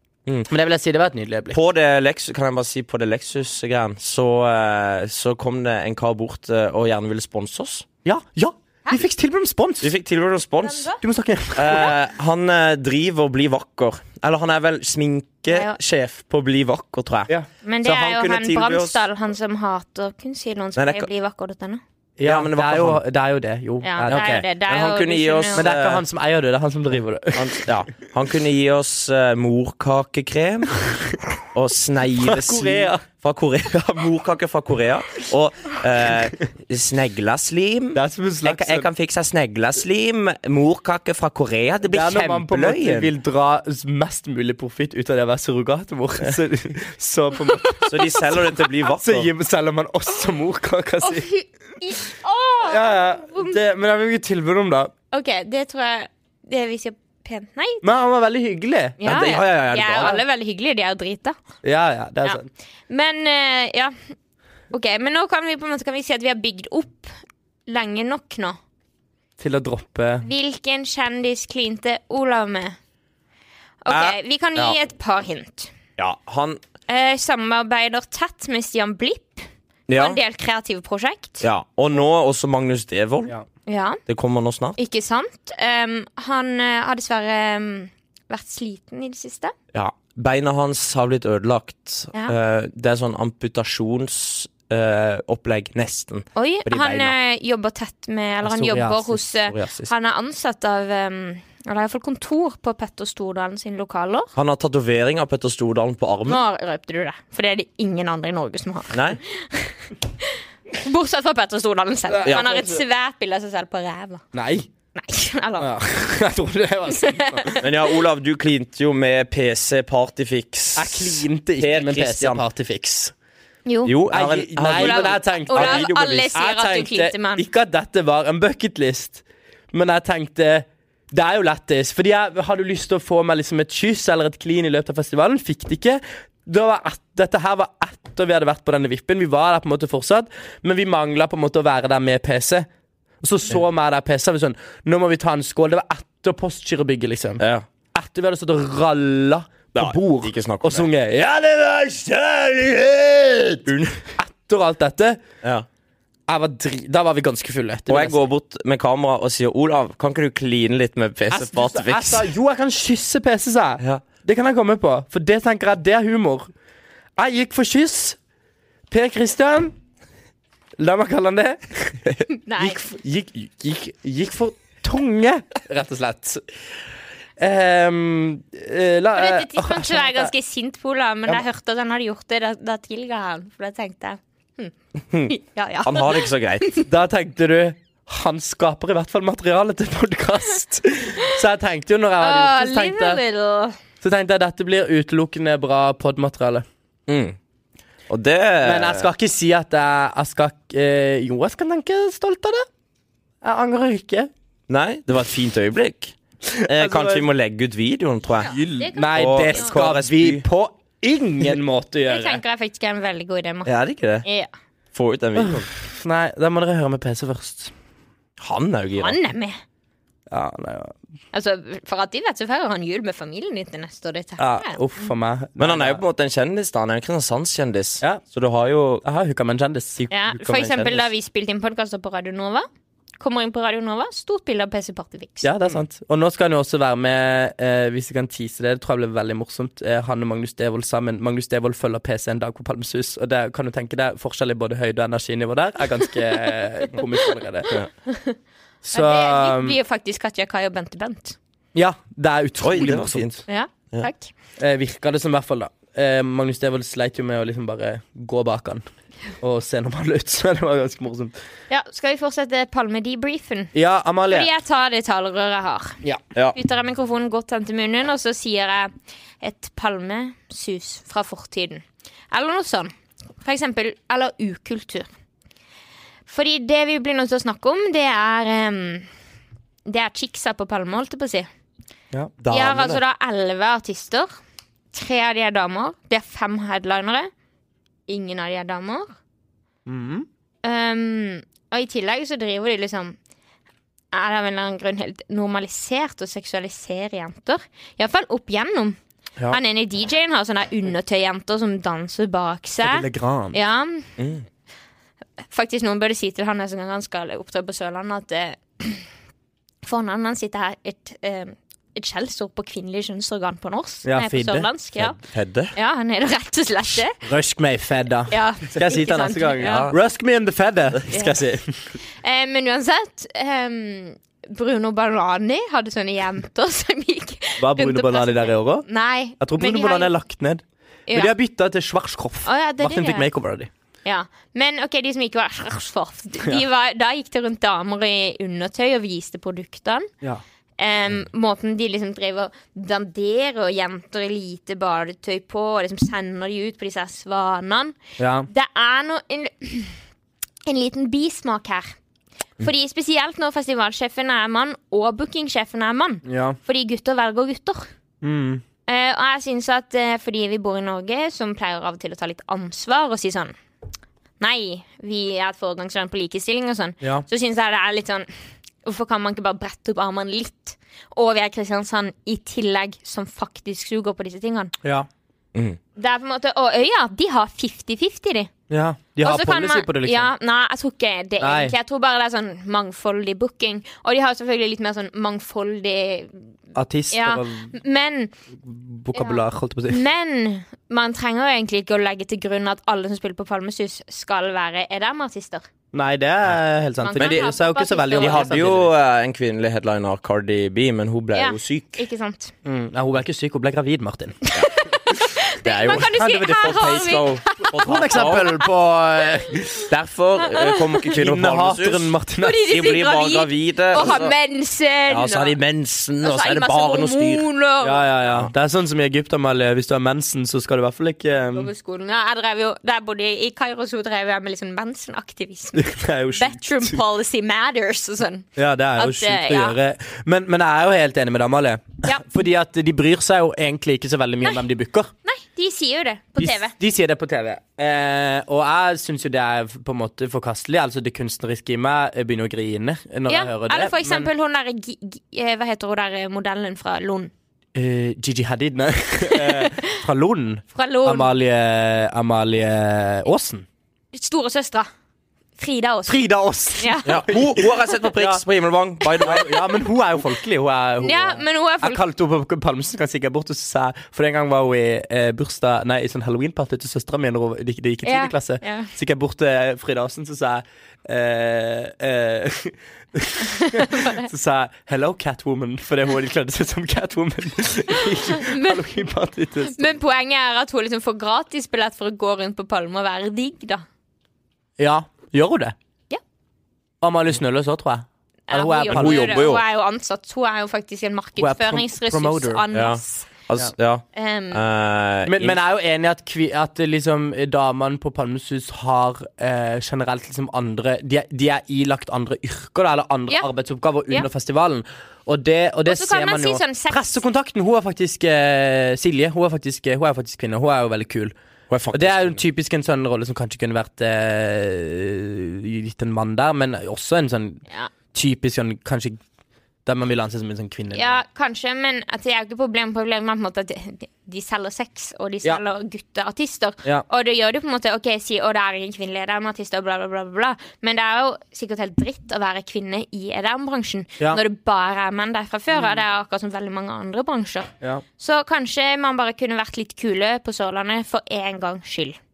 men det vil jeg si, det var et nydelig øyeblikk. På det Lexus, kan jeg bare si på det Lexus-greien, så, eh, så kom det en kar bort eh, og gjerne ville sponse oss. Ja, ja! Vi fikk tilbud om spons! Vi fikk tilbud om spons. Hvem da? Du må snakke. Eh, han eh, driver og blir vakker. Eller han er vel sminkesjef på Bli vakker, tror jeg. Ja. Men Så det han er jo kunne han tilby oss- Bramsdal, han som hater kunstkiloen, som Nei, det pleier å er ikke- bli vakker.no. Ja, men men det, det var er ikke jo, det er jo det. Jo. Ja, Ja, det er ok. jo det. det Men er han jo kunne gi du oss- skjønner jo- Men det er ikke han som eier det, det er han som driver det. Han, ja. han kunne gi oss eh, morkakekrem og snegleslim Korea. Fra Korea. Morkake fra Korea. Og eh, sneglaslim. Det er som en Jeg, kan- jeg kan fikse sneglaslim, morkake fra Korea. Det det blir er når man på en måte kjempeløye. vil dra mest mulig profitt ut av det å være surrogatmor. Så, så på en måte Så de selger det til å bli Så vakker. gir- selger man også morkaka Å, si. fy i- Å! Ja, ja. Det, men det er jo ikke tilbud om, da. OK, det tror jeg det vi sier pent nei. Men han var veldig hyggelig. Ja, det- ja, ja, ja, det de er er bra, alle veldig hyggelige. De er jo drita. Ja, ja, det er Ja. sånn. sant. Men eh, ja. OK, men nå kan vi på en måte kan vi si at vi har bygd opp lenge nok nå. Til å droppe Hvilken kjendis klinte Olav med? Ok, Vi kan gi Eh, Ja. et par hint. Ja, han Eh, samarbeider tett med Stian Blipp på Ja. en del kreative prosjekt. ja. Og nå også Magnus Devold. Ja. Ja, Det kommer nå snart. ikke sant? Em, han eh, har dessverre em, vært sliten i det siste. Ja. Beina hans har blitt ødelagt. Ja. Eh, det er sånn amputasjonsopplegg, nesten. Oi, På de han beina. eh, jobber tett med Eller han Psoriasis, jobber hos eh, psoriasis. Han er ansatt av em, Eller iallfall kontor på Petter Stordalen sine lokaler. Han har tatovering av Petter Stordalen på armen. Nå røpte du det, for det er det ingen andre i Norge som har. Nei? Bortsett fra Petter Stordalen selv. Ja. Han har et svært bilde av seg selv på ræva. Nei. Nei, eller Ja. Jeg trodde det var sånn. sykt. Men ja, Olav, du klinte jo med PC Partyfix. Jeg klinte ikke Per med PC Christian. Partyfix. Jo. Jo, Jeg- jeg, Nei, jeg, Olav, men jeg tenkte Olav, Jeg alle sier at du tenkte klinte med han. Ikke at dette var en bucketlist, men jeg tenkte det er jo lættis. Fordi jeg hadde jo lyst til å få meg liksom et kyss eller et klin i løpet av festivalen. Fikk det ikke. Da var et, dette her var etter vi hadde vært på denne vippen. Vi var der på en måte fortsatt, men vi mangla på en måte å være der med PC. Og så så vi der PC, og vi sånn Nå må vi ta en skål. Det var etter Postgirobygget, liksom. ja. Etter vi hadde stått og ralla på Ja, bord ikke snakk om og det. sunget 'Ja, det var kjærlighet'. Un- Etter alt dette ja. jeg var dri Da var vi ganske fulle. Det Og vil jeg si. går bort med kamera og sier Olav, kan ikke du kline litt med PC Jeg- du sa- jeg Partyfix? sa jo, jeg kan kysse PC, sa jeg. Ja. Det kan jeg komme på, for det tenker jeg, det er humor. Jeg gikk for kyss. Per Christian La meg kalle han det. Nei. Gikk, for- gikk, gikk, gikk for tunge, rett og slett. Ehm, eh, la, På dette eh, åh, jeg tidspunktet var jeg skjønte det. ganske sint på Olav, men da jeg hørte at han hadde gjort det, da, da tilga han. For da tenkte jeg hm. Ja, ja. Han har det ikke så greit. Da tenkte du han skaper i hvert fall materiale til podkast. Så jeg tenkte jo når jeg Åh, hadde gjort det, så live a tenkte, jeg- little. så tenkte jeg dette blir utelukkende bra podmateriale. Og det Men jeg skal ikke si at jeg, jeg skal ikke- eh, Jo, jeg skal tenke stolt av det. Jeg angrer ikke. Nei, det var et fint øyeblikk. Eh, Altså, kanskje det- vi må legge ut videoen, tror jeg. Det kan- Nei, Og det skal KRSU. vi på ingen måte Det gjøre. tenker jeg faktisk er en veldig god idé. Martin. Ja, er det ikke det? Ja. Få ut den videoen. Nei, da må dere høre med PC først. Han er jo gira. Han er med. Ja, nei, ja. Altså, For at de vet, så feirer han jul med familien din til neste år. Det tenker ja jeg. uff for meg. Men han er jo på en måte en kjendis, da. Han er en Kristiansandskjendis. Ja. Så du har jo Jeg har hooka med en kjendis. Ja, Du kan for være eksempel kjendis. da vi spilte inn podkaster på Radio Nova. Kommer inn på Radio Nova, stort bilde av PC Partyfix. Ja, det er sant. Og nå skal han jo også være med, eh, hvis jeg kan tease det, det tror jeg blir veldig morsomt, eh, han og Magnus Devold sammen. Magnus Devold følger PC en dag på Palmesus, og det kan du tenke deg, forskjell i både høyde og energinivå der er ganske eh, komisk allerede. Så um, Ja, Det blir jo faktisk Katja Kai og Bente Bent. Ja, det er utrolig Oi, det var morsomt. fint. Ja, takk. Eh, virker det som, i hvert fall. da eh, Magnus Devold sleit jo med å liksom bare gå bak han og se normal ut. Så det var ganske morsomt. Ja, Skal vi fortsette Palme-debriefen? Ja, Fordi Amalie. jeg tar det talerøret jeg har. Ja. Ja. Bytter jeg mikrofonen godt hen til munnen, og så sier jeg et palmesus fra fortiden. Eller noe sånn. For eksempel Eller ukultur. Fordi det vi blir nødt til å snakke om, det er em, Det er chicksa på Palme, holdt jeg på å si. De har altså da elleve artister. Tre av de er damer. Det er fem headlinere. Ingen av de er damer. Um, og i tillegg så driver de liksom Er det av en eller annen grunn helt normalisert å seksualisere jenter? Iallfall opp gjennom. Ja. Han ene DJ-en har sånne undertøyjenter som danser bak seg. Telegram. Ja. Mm. Faktisk, noen burde si til han neste gang han skal opptre på Sørlandet, at eh, for navnet hans sitter her et, eh, et skjellsord på kvinnelig kjønnsorgan på norsk. Ja, Nei, på fidde. sørlandsk. Ja. Hedde. ja, han er det rett og slett det. Rusk meg i fedda. Ja, Skal jeg si ikke til sant? neste gang? Ja. Rusk me in the feather, skal jeg si. Eh, men uansett ehm, Bruno Banani hadde sånne jenter som gikk Var Bruno rundt og Banani der i presenterte- år òg? Nei. Jeg tror men Bruno de har Banani er jo- lagt ned. Men Ja. de har bytta til Schwarzkopf. Å ja, det er Martin det, ja. fikk makeover av de. Ja. Men ok, de som ikke var Schwarzkopf, de var, Da gikk det rundt damer i undertøy og viste produktene. Ja. Ehm, måten de liksom driver og danderer og jenter i lite badetøy på, og liksom sender de ut på disse her svanene. Det er noe en, en liten bismak her. Fordi Spesielt når festivalsjefen er mann, og bookingsjefen er mann. Ja. Fordi gutter velger gutter. Eh, og jeg synes at eh, fordi vi bor i Norge, som pleier av og til å ta litt ansvar og si sånn Nei, vi er et foregangsland på likestilling og sånn. Ja. Så synes jeg det er litt sånn Hvorfor kan man ikke bare brette opp armene litt? Og vi er Kristiansand i tillegg, som faktisk suger på disse tingene. Ja. Det er på en måte, Og øya, de har 50-50, de. ja. De har Og så kan policy man- på det, liksom. Ja, nei, jeg tror ikke det Nei. egentlig. Jeg tror bare det er sånn mangfoldig booking. Og de har jo selvfølgelig litt mer sånn mangfoldig Artister Ja. og Men, vokabular, holdt jeg på å si. men man trenger jo egentlig ikke å legge til grunn at alle som spiller på Palmesus, skal være EDM-artister. Nei, det er helt sant. Man For kan de ha sa jo ikke så veldig om Ja, De det hadde jo samtidig. eh, en kvinnelig headliner, Cardi B, men hun ble Ja. jo syk. Ikke sant? mm, Nei, hun ble ikke syk, hun ble gravid, Martin. Det er jo Man kan jo si Helvete, her for har vi peislow. For For tapper. eksempel på Derfor eh, kommer ikke kvinner på Innehateren Palmesus. Martin Fordi De de blir blir bare gravid gravide. og har så- mensen. altså- Ja, så har de mensen, og og så har er de det masse bare noe styr. hormoner. Ja, ja, ja. Det er sånn som i Egypt, Amalie. Hvis du har mensen, så skal du i hvert fall ikke eh, Gå på skolen. Ja, jeg drev jo, der bodde jeg i Kairo, så drev jeg med litt sånn mensenaktivisme. Det er jo sjukt. Bedroom policy matters og sånn. Ja, det er jo At, sjukt eh, å ja. gjøre. Men, men jeg er jo helt enig med deg, Amalie. Ja. Fordi at de bryr seg jo egentlig ikke så veldig mye om hvem de booker. Nei, de sier jo det på De, TV. de sier det på TV. Eh, og jeg syns jo det er på en måte forkastelig. Altså Det kunstneriske i meg eh, begynner å grine når Ja, jeg hører det. eller for eksempel hun derre Gi- Gi- eh, Hva heter hun der modellen fra Lund? Men eh, Gigi Hadid, nei. Eh, Fra Lund. Fra Lund. Amalie Amalie Aasen. Storesøstera. Frida Aas. Frida Aasen! Ja. Ja, hun, hun har jeg sett på Prix på Himmelvang, by the way. Ja, men hun er jo folkelig. Hun er, hun, Ja, men hun er Jeg folk... kalte henne på Palmesen kan sikkert bort og så sa jeg- For den gang var hun i eh, bursdag Nei, i sånn Halloween-party til søstera mi da hun- det gikk det gikk i Ja, tiende klasse. ja. Så gikk jeg bort til Frida Aasen, så sa jeg eh, eh, Så sa jeg 'Hello, Catwoman', fordi hun hadde kledd seg som Catwoman. I Men- Halloween-party til søstera. Men poenget er at hun liksom får gratisbillett for å gå rundt på Palme og være digg, da. Ja, gjør hun det? Ja. Amalie Snølløs òg, tror jeg. Eller hun er gjør- Palme- hun jobber jo. Hun er jo ansatt. Hun er jo faktisk en markedsføringsressurs. Um, promoter, ja. Anders. Altså, ja. Em, Eh, Men, men jeg er jo enig i at, kvi, at eh, liksom, damene på Palmesus har eh, generelt liksom andre de, er- de er ilagt andre yrker da, eller andre Ja. arbeidsoppgaver under Ja. festivalen. Og det, og det Og så kan ser man man si jo. sånn sex- Pressekontakten, hun er faktisk eh, Silje. Hun er faktisk, hun er faktisk kvinne. Hun er jo veldig kul. hun er Og faktisk Det er jo typisk en sånn rolle som kanskje kunne vært eh, gitt en mann der, men også en sånn ja. typisk sånn kanskje der man vil anse som en sånn kvinne. ja, kanskje, men at det er jo ikke problem. Problemet er på en måte at de, de selger sex, og de Ja. selger gutteartister. Ja. Og det gjør det på en måte OK, si å, det er ingen kvinnelige EDM-artister, bla, bla, bla, bla, bla. Men det er jo sikkert helt dritt å være kvinne i EDM-bransjen Ja. Mm. når det bare er menn der fra før. Og det er akkurat som veldig mange andre bransjer. Ja. Så kanskje man bare kunne vært litt kule på Sørlandet for en gangs skyld.